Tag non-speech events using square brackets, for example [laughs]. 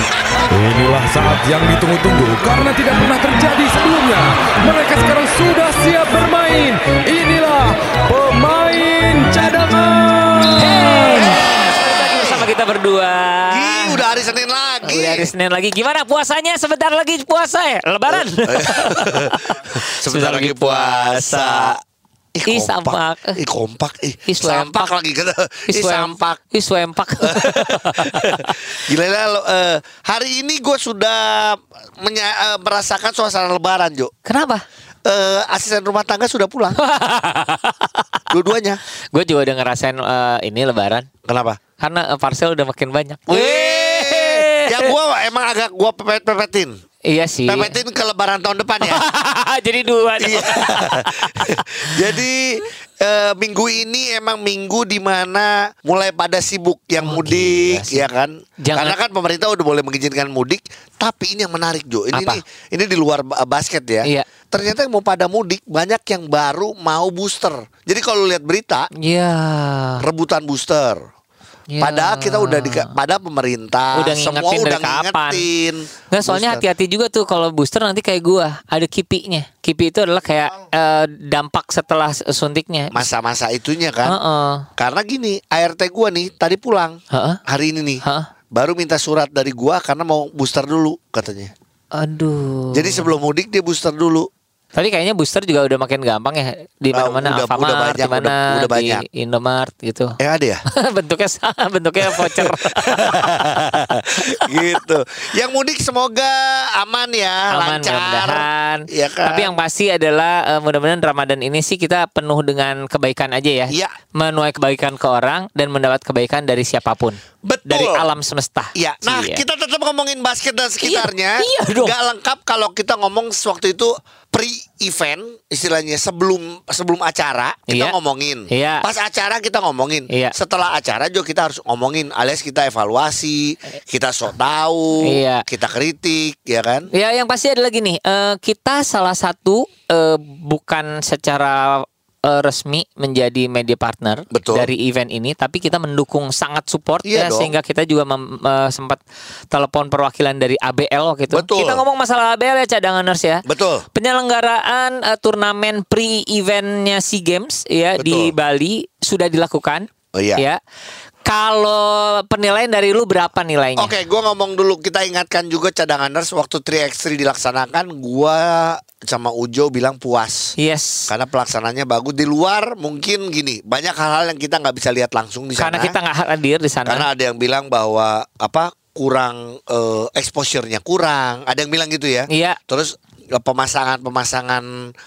Inilah saat yang ditunggu-tunggu karena tidak pernah terjadi sebelumnya. Mereka sekarang sudah siap bermain. Inilah pemain cadangan. Lagi bersama kita berdua. Ih, udah hari Senin lagi. Udah hari Senin lagi. Gimana puasanya? Sebentar lagi puasa ya? Lebaran. [laughs] Sebentar lagi puasa. Ih, sampak. Ih, kompak. Ih, Ih, sampak lagi kata. Ih, sampak. Iswempak. [laughs] Gila lah, lo, eh, hari ini gue sudah menya- eh, merasakan suasana lebaran, Jo. Kenapa? Eh, asisten rumah tangga sudah pulang. [laughs] Dua-duanya. Gue juga udah ngerasain eh, ini lebaran. Kenapa? Karena eh, parcel udah makin banyak. Wih, ya gue emang agak gue pepet-pepetin. Iya sih. Pepetin ke lebaran tahun depan ya. [laughs] Jadi dua. Iya. [laughs] Jadi eh, minggu ini emang minggu di mana mulai pada sibuk yang mudik gila sih. ya kan. Jangan- Karena kan pemerintah udah boleh mengizinkan mudik, tapi ini yang menarik Jo. Ini Apa? nih, ini di luar ba- basket ya. Iya. Ternyata yang mau pada mudik banyak yang baru mau booster. Jadi kalau lihat berita Iya. rebutan booster. Ya. Padahal kita udah di pada pemerintah Udah semua udah dari kapan. ngingetin. Nggak, soalnya hati-hati juga tuh kalau booster nanti kayak gua ada kipinya. Kipi itu adalah kayak eh, dampak setelah suntiknya. masa-masa itunya kan. Heeh. Karena gini, ART gua nih tadi pulang Heeh. hari ini nih. Heeh. Baru minta surat dari gua karena mau booster dulu katanya. Aduh. Jadi sebelum mudik dia booster dulu. Tapi kayaknya booster juga udah makin gampang ya di mana-mana udah- Alfamart, udah banyak, di mana udah- udah banyak. di Indomart gitu. Eh ada ya? [laughs] bentuknya bentuknya voucher. [laughs] gitu. Yang mudik semoga aman ya, Aman lancar. mudah-mudahan. Iya kan? Tapi yang pasti adalah eh, mudah-mudahan Ramadan ini sih kita penuh dengan kebaikan aja ya. Iya. Menuai kebaikan ke orang dan mendapat kebaikan dari siapa pun. Betul. Dari alam semesta. Iya, nah Cie. kita tetap ngomongin basket dan sekitarnya. iya dong. Nggak lengkap kalau kita ngomong waktu itu pre-event, istilahnya sebelum sebelum acara kita Iya. ngomongin. Iya. Pas acara kita ngomongin. Iya. Setelah acara juga kita harus ngomongin, alias kita evaluasi, kita sok tahu, Iya. kita kritik, ya kan? Ya yang pasti adalah gini, eh, kita salah satu eh, bukan secara eh, resmi menjadi media partner Betul. dari event ini, tapi kita mendukung sangat support Iya ya dong. sehingga kita juga mem- eh, sempat telepon perwakilan dari ABL waktu itu. Betul. Kita ngomong masalah ABL ya cadanganers ya. Betul. Penyelenggaraan eh, turnamen pre-eventnya SEA Games ya di Betul. Bali sudah dilakukan. Oh, iya. Ya. Kalau penilaian dari lu berapa nilainya? Oke, gua ngomong dulu. Kita ingatkan juga cadanganers waktu 3x3 dilaksanakan, gua sama Ujo bilang puas. Yes. Karena pelaksananya bagus di luar mungkin gini banyak hal-hal yang kita nggak bisa lihat langsung di sana. Karena kita nggak hadir di sana. Karena ada yang bilang bahwa apa kurang eh, exposure-nya kurang. Ada yang bilang gitu ya. Iya. Terus eh, pemasangan-pemasangan